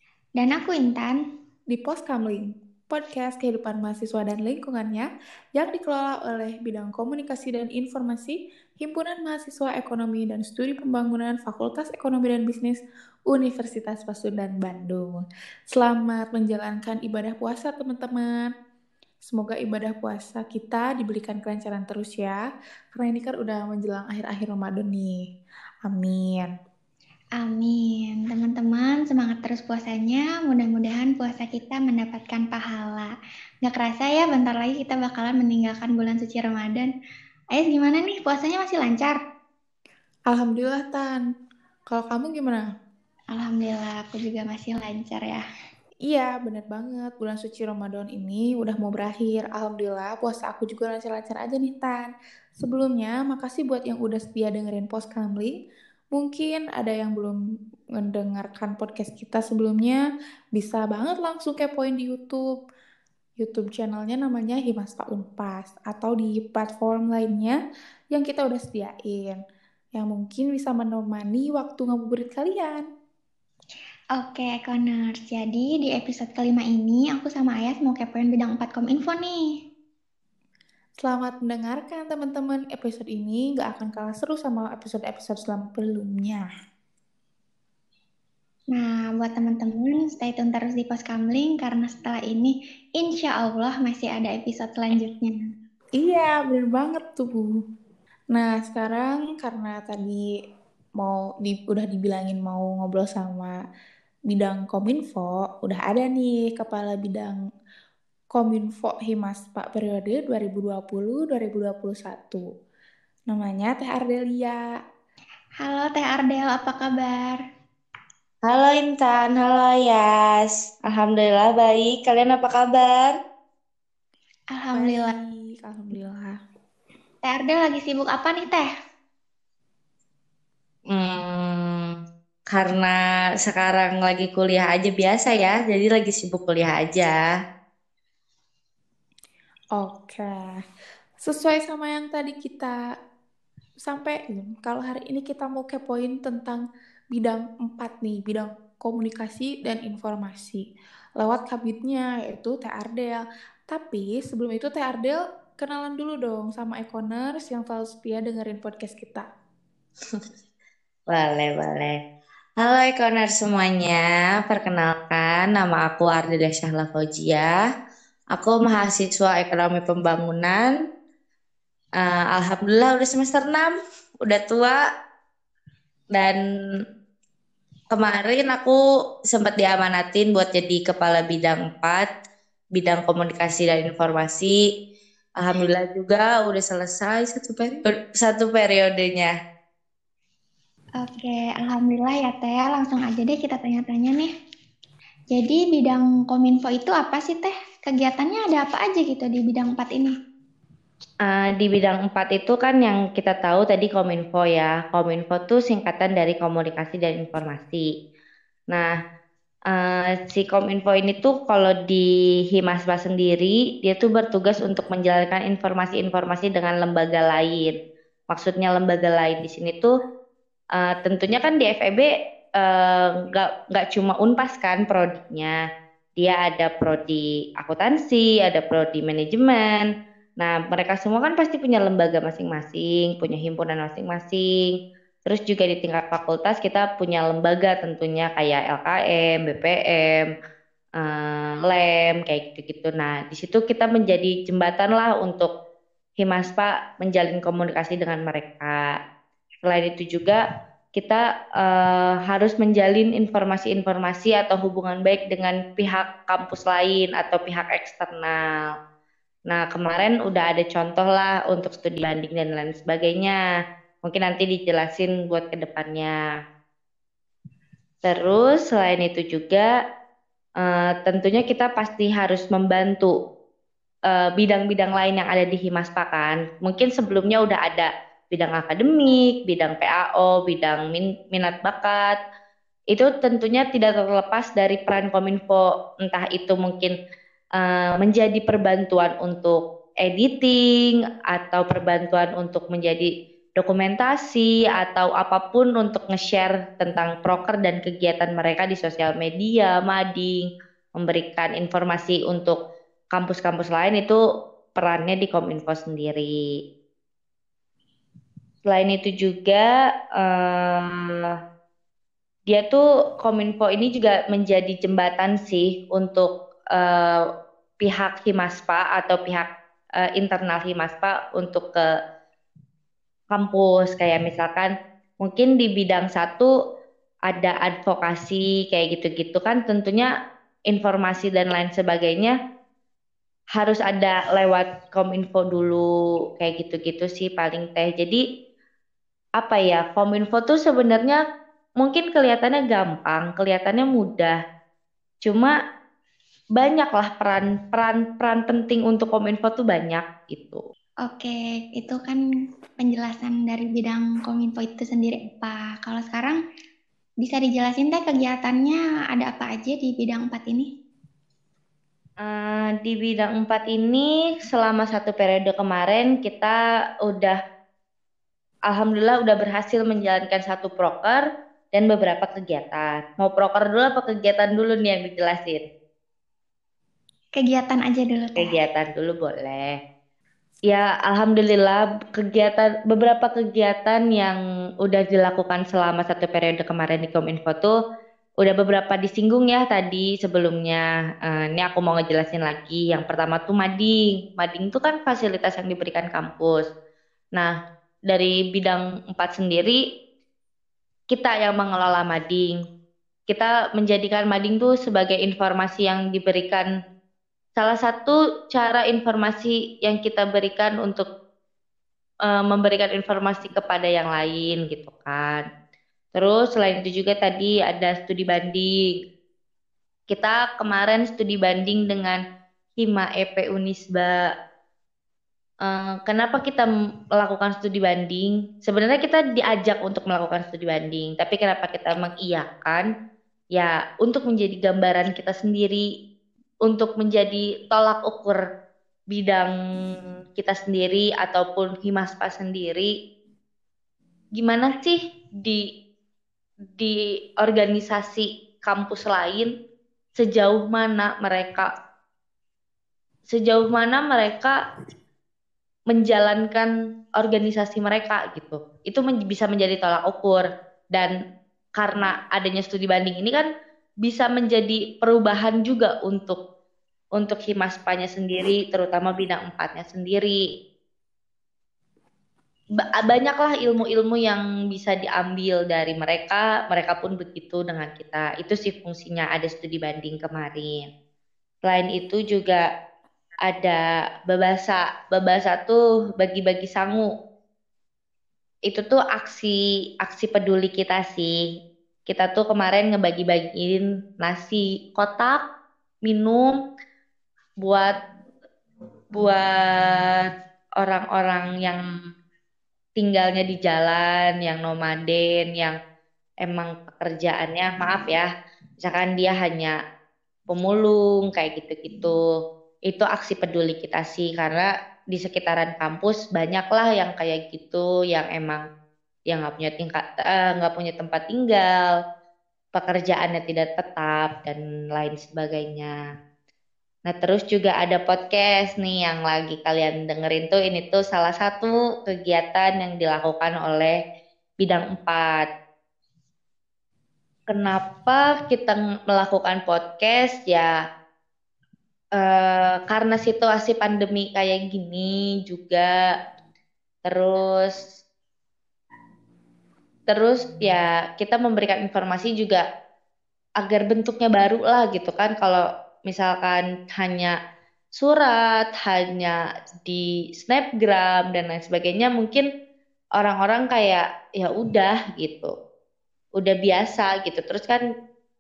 Dan aku Intan. Di Pos Kamling, podcast kehidupan mahasiswa dan lingkungannya yang dikelola oleh Bidang Komunikasi dan Informasi Himpunan Mahasiswa Ekonomi dan Studi Pembangunan Fakultas Ekonomi dan Bisnis Universitas Pasundan Bandung. Selamat menjalankan ibadah puasa teman-teman. Semoga ibadah puasa kita diberikan kelancaran terus ya. Karena ini kan udah menjelang akhir-akhir Ramadan nih. Amin. Amin. Teman-teman, semangat terus puasanya. Mudah-mudahan puasa kita mendapatkan pahala. Gak kerasa ya, bentar lagi kita bakalan meninggalkan bulan suci Ramadan. Ayo gimana nih, puasanya masih lancar? Alhamdulillah, Tan. Kalau kamu gimana? Alhamdulillah, aku juga masih lancar ya. Iya, bener banget. Bulan suci Ramadan ini udah mau berakhir. Alhamdulillah, puasa aku juga lancar-lancar aja nih, Tan. Sebelumnya, makasih buat yang udah setia dengerin Post Kamling. Mungkin ada yang belum mendengarkan podcast kita sebelumnya, bisa banget langsung kepoin di YouTube. YouTube channelnya namanya Himas Pak Unpas, atau di platform lainnya yang kita udah sediain. Yang mungkin bisa menemani waktu ngabuburit kalian. Oke, Connors. Jadi di episode kelima ini aku sama Ayas mau kepoin bidang 4 kominfo nih. Selamat mendengarkan teman-teman. Episode ini gak akan kalah seru sama episode-episode sebelumnya. Nah, buat teman-teman, stay tune terus di Pos Kamling karena setelah ini insya Allah masih ada episode selanjutnya. Iya, bener banget tuh. Nah, sekarang karena tadi mau di, udah dibilangin mau ngobrol sama bidang Kominfo udah ada nih kepala bidang Kominfo Himas Pak periode 2020-2021. Namanya Teh Ardelia. Halo Teh Ardel, apa kabar? Halo Intan, halo Yas. Alhamdulillah baik. Kalian apa kabar? Alhamdulillah. Baik, alhamdulillah. Teh Ardel lagi sibuk apa nih Teh? Hmm, karena sekarang lagi kuliah aja biasa ya, jadi lagi sibuk kuliah aja. Oke, sesuai sama yang tadi kita sampaikan, kalau hari ini kita mau kepoin tentang bidang 4 nih, bidang komunikasi dan informasi. Lewat kabitnya yaitu Ardel. Tapi sebelum itu Ardel kenalan dulu dong sama Econers yang selalu setia dengerin podcast kita. Boleh, boleh. Halo Ekoner semuanya, perkenalkan nama aku Ardila Syahla Fauzia. Aku mahasiswa Ekonomi Pembangunan. Uh, Alhamdulillah udah semester 6, udah tua. Dan kemarin aku sempat diamanatin buat jadi kepala bidang 4, bidang komunikasi dan informasi. Alhamdulillah juga udah selesai satu periode, satu periodenya. Oke, alhamdulillah ya Teh. Langsung aja deh kita tanya-tanya nih. Jadi bidang Kominfo itu apa sih Teh? Kegiatannya ada apa aja gitu di bidang 4 ini? Uh, di bidang 4 itu kan yang kita tahu tadi Kominfo ya. Kominfo itu singkatan dari komunikasi dan informasi. Nah, uh, si Kominfo ini tuh kalau di Himasba sendiri, dia tuh bertugas untuk menjalankan informasi-informasi dengan lembaga lain. Maksudnya lembaga lain di sini tuh uh, tentunya kan di FEB nggak uh, nggak cuma unpas kan prodinya dia ada prodi akuntansi ada prodi manajemen. Nah mereka semua kan pasti punya lembaga masing-masing punya himpunan masing-masing. Terus juga di tingkat fakultas kita punya lembaga tentunya kayak LKM BPM eh, lem kayak gitu-gitu. Nah di situ kita menjadi jembatan lah untuk Himaspa menjalin komunikasi dengan mereka. Selain itu juga kita uh, harus menjalin informasi-informasi atau hubungan baik dengan pihak kampus lain atau pihak eksternal. Nah, kemarin udah ada contoh lah untuk studi banding dan lain sebagainya. Mungkin nanti dijelasin buat ke depannya. Terus selain itu juga uh, tentunya kita pasti harus membantu eh, bidang-bidang uh, lain yang ada di Himaspa kan. Mungkin sebelumnya udah ada bidang akademik, bidang PAO, bidang min minat bakat. Itu tentunya tidak terlepas dari peran Kominfo, entah itu mungkin uh, menjadi perbantuan untuk editing atau perbantuan untuk menjadi dokumentasi atau apa pun untuk nge-share tentang proker dan kegiatan mereka di sosial media, mading, memberikan informasi untuk kampus-kampus lain itu perannya di Kominfo sendiri. Selain itu juga uh, dia tuh Kominfo ini juga menjadi jembatan sih untuk uh, pihak Himaspa atau pihak uh, internal Himaspa untuk ke kampus. Kayak misalkan mungkin di bidang satu ada advokasi kayak gitu-gitu kan tentunya informasi dan lain sebagainya harus ada lewat kominfo dulu kayak gitu-gitu sih paling teh. Jadi apa ya kominfo tuh sebenarnya mungkin kelihatannya gampang kelihatannya mudah cuma banyaklah peran peran peran penting untuk kominfo tuh banyak itu Oke, itu kan penjelasan dari bidang Kominfo itu sendiri, Pak. Kalau sekarang bisa dijelasin teh kegiatannya ada apa aja di bidang 4 ini? Uh, di bidang 4 ini selama satu periode kemarin kita udah Alhamdulillah udah berhasil menjalankan satu proker dan beberapa kegiatan. Mau proker dulu apa kegiatan dulu nih yang dijelasin? Kegiatan aja dulu. Teh. Kegiatan dulu boleh. Ya, alhamdulillah kegiatan beberapa kegiatan yang udah dilakukan selama satu periode kemarin di Kominfo tuh udah beberapa disinggung ya tadi sebelumnya. Uh, ini aku mau ngejelasin lagi. Yang pertama tuh mading. Mading itu kan fasilitas yang diberikan kampus. Nah, dari bidang 4 sendiri kita yang mengelola mading. Kita menjadikan mading tuh sebagai informasi yang diberikan salah satu cara informasi yang kita berikan untuk uh, memberikan informasi kepada yang lain gitu kan. Terus selain itu juga tadi ada studi banding. Kita kemarin studi banding dengan Hima EP Unisba. Uh, kenapa kita melakukan studi banding? Sebenarnya kita diajak untuk melakukan studi banding, tapi kenapa kita mengiyakan? Ya, untuk menjadi gambaran kita sendiri untuk menjadi tolak ukur bidang kita sendiri ataupun Himaspa sendiri gimana sih di di organisasi kampus lain sejauh mana mereka sejauh mana mereka menjalankan organisasi mereka gitu itu men bisa menjadi tolak ukur dan karena adanya studi banding ini kan bisa menjadi perubahan juga untuk untuk himaspanya sendiri, terutama bidang empatnya sendiri. Banyaklah ilmu-ilmu yang bisa diambil dari mereka, mereka pun begitu dengan kita. Itu sih fungsinya ada studi banding kemarin. Selain itu juga ada babasa. Babasa tuh bagi-bagi sangu. Itu tuh aksi aksi peduli kita sih kita tuh kemarin ngebagi-bagiin nasi kotak, minum buat buat orang-orang yang tinggalnya di jalan, yang nomaden, yang emang pekerjaannya maaf ya, misalkan dia hanya pemulung kayak gitu-gitu. Itu aksi peduli kita sih karena di sekitaran kampus banyaklah yang kayak gitu yang emang yang nggak punya tingkat eh, nggak uh, punya tempat tinggal pekerjaannya tidak tetap dan lain sebagainya. Nah terus juga ada podcast nih yang lagi kalian dengerin tuh. Ini tuh salah satu kegiatan yang dilakukan oleh bidang 4 kenapa kita melakukan podcast? Ya uh, karena situasi pandemi kayak gini juga terus Terus ya kita memberikan informasi juga agar bentuknya baru lah gitu kan. Kalau misalkan hanya surat, hanya di snapgram dan lain sebagainya mungkin orang-orang kayak ya udah gitu. Udah biasa gitu. Terus kan